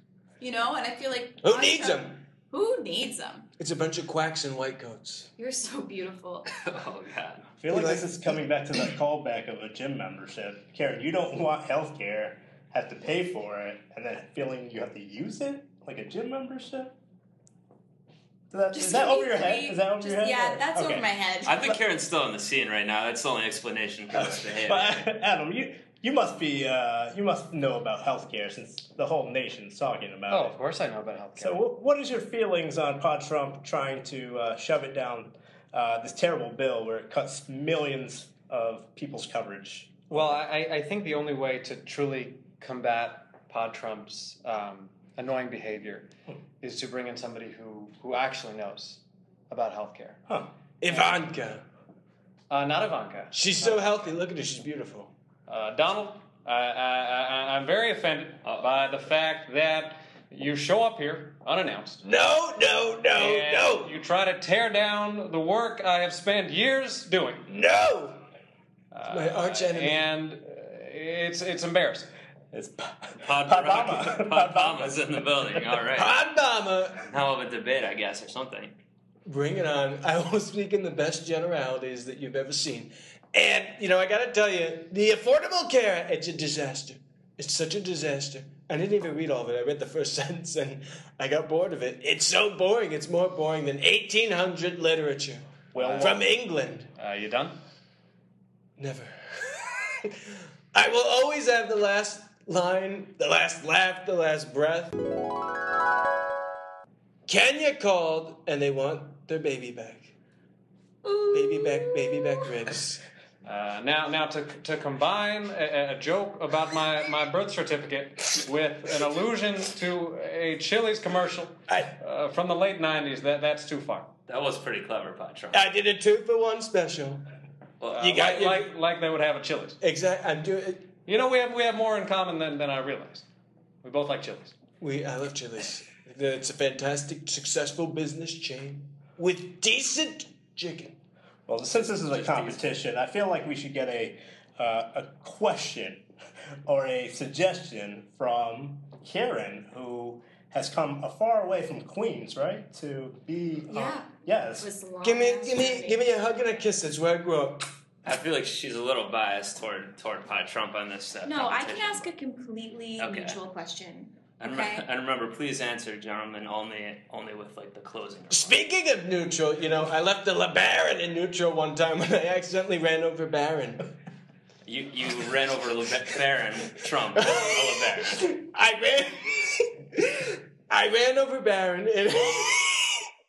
you know. And I feel like Who needs them? Who needs them? It's a bunch of quacks in white coats. You're so beautiful. Oh god. I feel like this is coming back to the callback of a gym membership. Karen, you don't want health care, have to pay for it, and then feeling you have to use it like a gym membership? Is that, is Just that give over me your head? three- Is that over your just- head? Yeah, Or- that's okay. over my head. I think Karen's still in the scene right now. That's the only explanation for this behavior. But Adam, you you must be uh, you must know about healthcare since the whole nation's talking about Oh, it. of course I know about healthcare. So, wh- what is your feelings on Pod Trump trying to uh, shove it down uh, this terrible bill where it cuts millions of people's coverage? Well, I, I- I think the only way to truly combat Pod Trump's um, annoying behavior is to bring in somebody who, who actually knows about healthcare. Huh. Ivanka, Uh, not Ivanka. she's so healthy. Look at her; she's beautiful. Uh, Donald, I, I, I, I'm very offended uh, by the fact that you show up here unannounced. No, no, no, and no, You try to tear down the work I have spent years doing. no. Uh, my arch enemy. And uh, it's, it's embarrassing. It's Pod Obama. Pod Obama's in the building. All right. Pod Bomber, Hell of a debate, I guess, or something. bring it on. I will speak in the best generalities that you've ever seen. And you know, I gotta tell you, the Affordable Care Act—it's a disaster. It's such a disaster. I didn't even read all of it. I read the first sentence and I got bored of it. It's so boring. It's more boring than 1800 literature Well- from England. Uh, you done? Never. I will always have the last line, the last laugh, the last breath. Kenya called and they want their baby back. Baby back, baby back ribs. Uh, now, now to, to combine a, a joke about my, my birth certificate with an allusion to a Chili's commercial I, uh, from the late '90s, that that's too far. That was pretty clever, Pod Trump. I did a two for one special. Uh, You like, got your- like like they would have a Chili's. Exact. I'm doing. You know, we have we have more in common than, than I realized. We both like Chili's. We. I love Chili's. It's a fantastic, successful business chain with decent chicken. well, since this is a competition, I feel like we should get a uh, a question or a suggestion from Karen, who has come a far way from Queens, right, to be on- Yeah. yes, Was long Give me, ass give me, movie. give me a hug and a kiss. That's where I grew up. I feel like she's a little biased toward toward Pod Trump on this. Uh, No, I can competition. ask a completely Okay. neutral question. And, Okay. remember, and remember, please answer, gentlemen, only only with like the closing. remarks. Speaking of neutral, you know, I left the LeBaron in neutral one time when I accidentally ran over Baron. You you ran over LeBaron Baron Trump. Oh, LeBaron. I ran. I ran over Baron and.